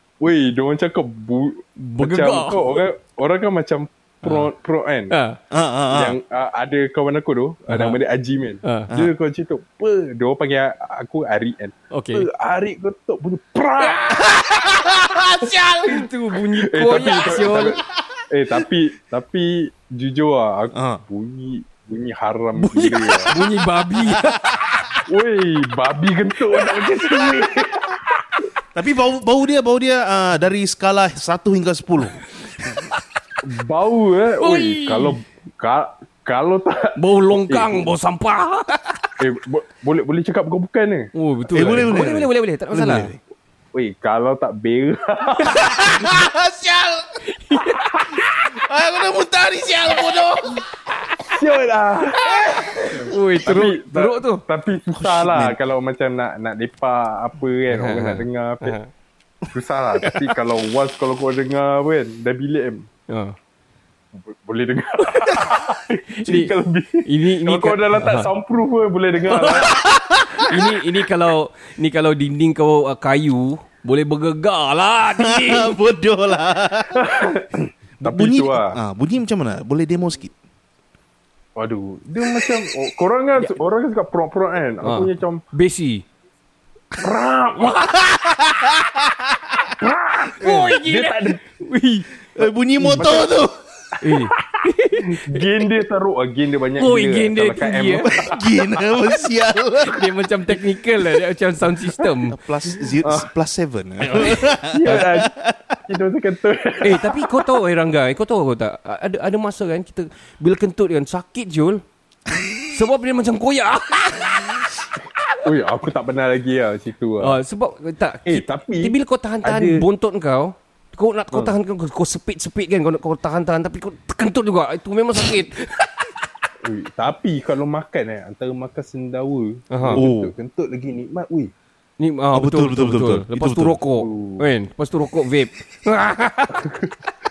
Weh, dia orang cakap bu, Bergegar. macam kau orang orang kan macam pro pro kan. Ah. Ah, ah, ah. Yang uh, ada kawan aku tu, uh nama dia Ajim kan. Ah. Dia kau cerita, apa? Dia orang panggil aku Arik kan. Okay. Apa? Arik ketuk bunyi prak. Itu bunyi Eh, tapi, koyak siul. eh tapi tapi jujur lah aku Ah. bunyi bunyi haram bunyi gila. Bunyi babi. Woi, babi kentut nak macam ni. Tapi bau bau dia bau dia uh, dari skala 1 hingga 10. Bau eh. Oi. Oi, kalau ka, kalau tak Bau longkang, bau sampah. eh bo, boleh boleh cakap bukan-bukan ni. Oh, betul. Eh, lah. boleh, boleh. boleh, boleh, boleh, boleh. Tak ada masalah. boleh. Woi, kalau tak berak sial. Aku dah muntah ni sial bodoh. Siot lah. Oi, teruk, teruk tu. Tapi susah lah kalau macam nak nak lepak apa kan, orang nak dengar apa. Ha. Susah lah. Tapi kalau once kalau kau dengar apa kan, dah bilik kan, Ha. bo- boleh dengar. Ini- kalau Ini ini kalau kau ka- dah letak Ha. soundproof pun boleh dengar. ini ini kalau ni kalau dinding kau uh, kayu boleh bergegar lah dinding. bodoh lah. Tapi bunyi tu lah. ah, bunyi macam mana? Boleh demo sikit. Waduh, dia macam oh, korang kan orang kan suka prok-prok kan. Aku Ha. punya macam Besi. rap. Oi, dia tak ada Wih. Eh, bunyi motor tu. Eh, gain dia teruk ah, gain dia banyak Oi, gila. gain dia tinggi, M, eh. Gina apa sial. dia macam technical lah, dia macam sound system. plus zero, plus seven. Sial lah. Kita macam kentut. Eh tapi kau tahu eh Rangga eh, Kau tahu kau tak Ada ada masa kan kita Bila kentut kan Sakit Jul Sebab dia macam koyak Ui, aku tak pernah lagi lah macam tu lah. uh, Sebab tak Eh, ki- tapi Bila kau tahan-tahan ada- bontot kau Kau nak kau tahan kau, kau sepit-sepit kan Kau, nak- kau tahan-tahan Tapi kau kentut juga Itu memang sakit Ui, tapi kalau makan eh, antara makan sendawa, Aha. kentut, kentut lagi nikmat. Ui, Ni ah, Ah, betul, betul, betul, betul. Lepas Itu tu betul. rokok Oh. Kan Lepas tu rokok vape